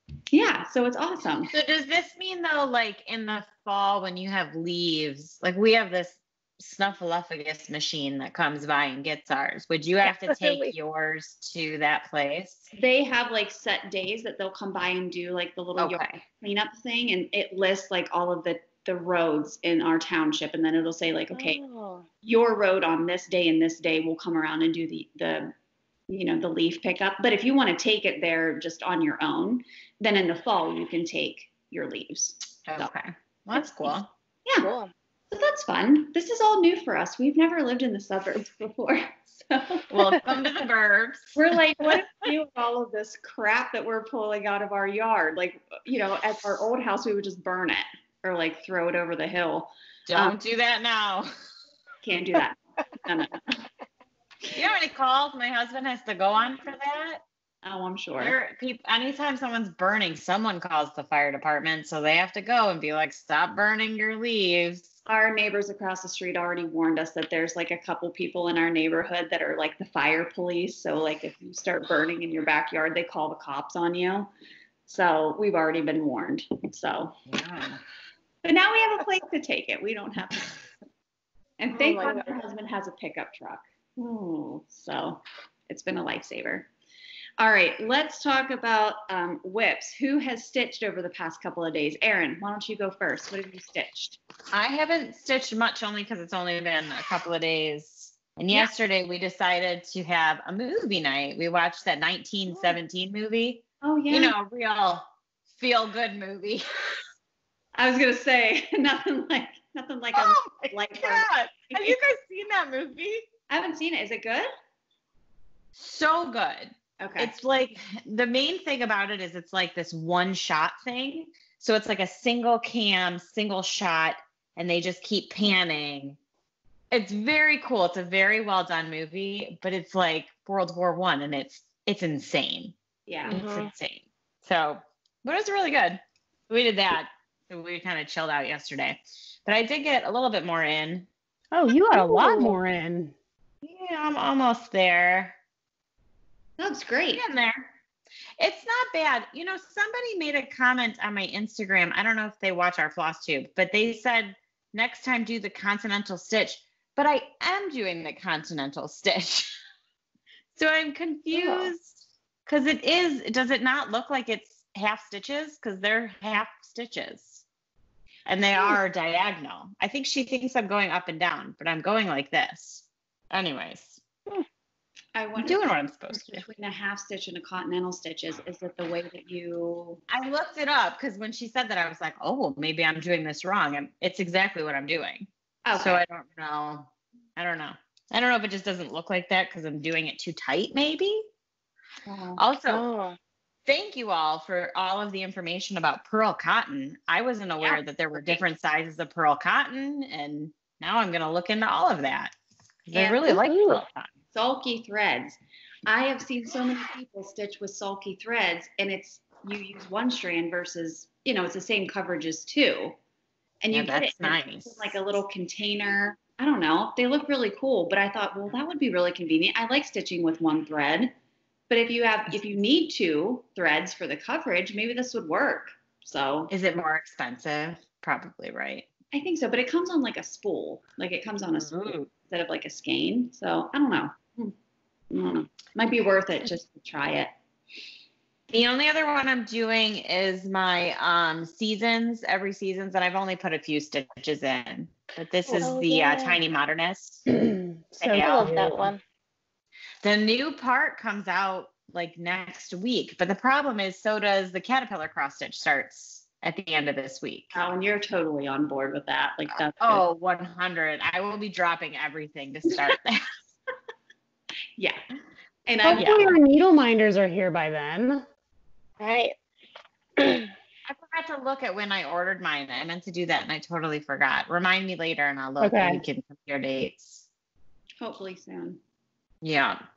yeah, so it's awesome. So does this mean though, like in the fall when you have leaves, like we have this snuffleupagus machine that comes by and gets ours. Would you have to take yours to that place? They have like set days that they'll come by and do like the little Okay. cleanup thing, and it lists like all of the the roads in our township, and then it'll say like, okay, Oh. your road on this day and this day will come around and do the the you know the leaf pickup. But if you want to take it there just on your own, then in the fall you can take your leaves. Okay. Well, that's cool. Yeah, Cool. So that's fun. This is all new for us. We've never lived in the suburbs before, so Welcome to the burbs. we're like, what if we do with all of this crap that we're pulling out of our yard? Like, you know, at our old house, we would just burn it or like throw it over the hill. Don't um, do that now. Can't do that. No, no. You know how many calls my husband has to go on for that? Oh, I'm sure. There, peop anytime someone's burning, someone calls the fire department, so they have to go and be like, "Stop burning your leaves." Our neighbors across the street already warned us that there's like a couple people in our neighborhood that are like the fire police. So, like, if you start burning in your backyard, they call the cops on you. So, we've already been warned. So, Yeah. but now we have a place to take it. We don't have to. And Oh thank my God my husband has a pickup truck. Ooh, so it's been a lifesaver. All right, let's talk about um, WIPs. Who has stitched over the past couple of days? Erin, why don't you go first? What have you stitched? I haven't stitched much only because it's only been a couple of days. And Yeah. yesterday we decided to have a movie night. We watched that 1917 movie. Oh yeah. You know, a real feel good movie. I was gonna say nothing like nothing like a oh light god! Have you guys seen that movie? I haven't seen it. Is it good? So good. Okay. It's like the main thing about it is it's like this one shot thing. So it's like a single cam, single shot, and they just keep panning. It's very cool. It's a very well done movie, but it's like World War One, and it's it's insane. yeah. It's Mhm. insane. So, but it was really good. We did that. So we kind of chilled out yesterday. But I did get a little bit more in. Oh, you got a lot more in. Yeah, I'm almost there. That's great. in there. It's not bad. You know, somebody made a comment on my Instagram. I don't know if they watch our floss tube, but they said next time do the continental stitch. But I am doing the continental stitch. so I'm confused oh. because it is, does it not look like it's half stitches? Because they're half stitches and they hmm. are diagonal. I think she thinks I'm going up and down, but I'm going like this. Anyways, hmm. I I'm wonder doing what I'm supposed to do. between a half stitch and a continental stitch is is it the way that you I looked it up because when she said that, I was like, oh, maybe I'm doing this wrong. And it's exactly what I'm doing. okay. So I don't know. I don't know. I don't know if it just doesn't look like that because I'm doing it too tight, maybe. Oh. Also, Oh. thank you all for all of the information about pearl cotton. I wasn't aware that there were different sizes of pearl cotton, and now I'm going to look into all of that. 'Cause I Yeah. really like pearl cotton. Sulky threads. I have seen so many people stitch with sulky threads, and it's you use one strand versus you know it's the same coverage as two, and you Yeah, get it in nice. like a little container. I don't know. They look really cool, but I thought, well, that would be really convenient. I like stitching with one thread, but if you have if you need two threads for the coverage, maybe this would work. So Is it more expensive? Probably, right? I think so, but it comes on like a spool, like it comes on a spool Ooh. instead of like a skein. So I don't know. I don't know. Might be worth it just to try it. The only other one I'm doing is my um seasons, every seasons, and I've only put a few stitches in. But this is Oh, the yeah. uh, Tiny Modernist. so I love that one. The new part comes out like next week, but the problem is so does the Caterpillar cross stitch starts at the end of this week. Oh, and you're totally on board with that. Like that's good. Oh, 100. I will be dropping everything to start that. Yeah. And I Hopefully your needle minders are here by then. Right. I forgot to look at when I ordered mine. I meant to do that and I totally forgot. Remind me later and I'll look Okay. and we can compare dates. hopefully soon. Yeah.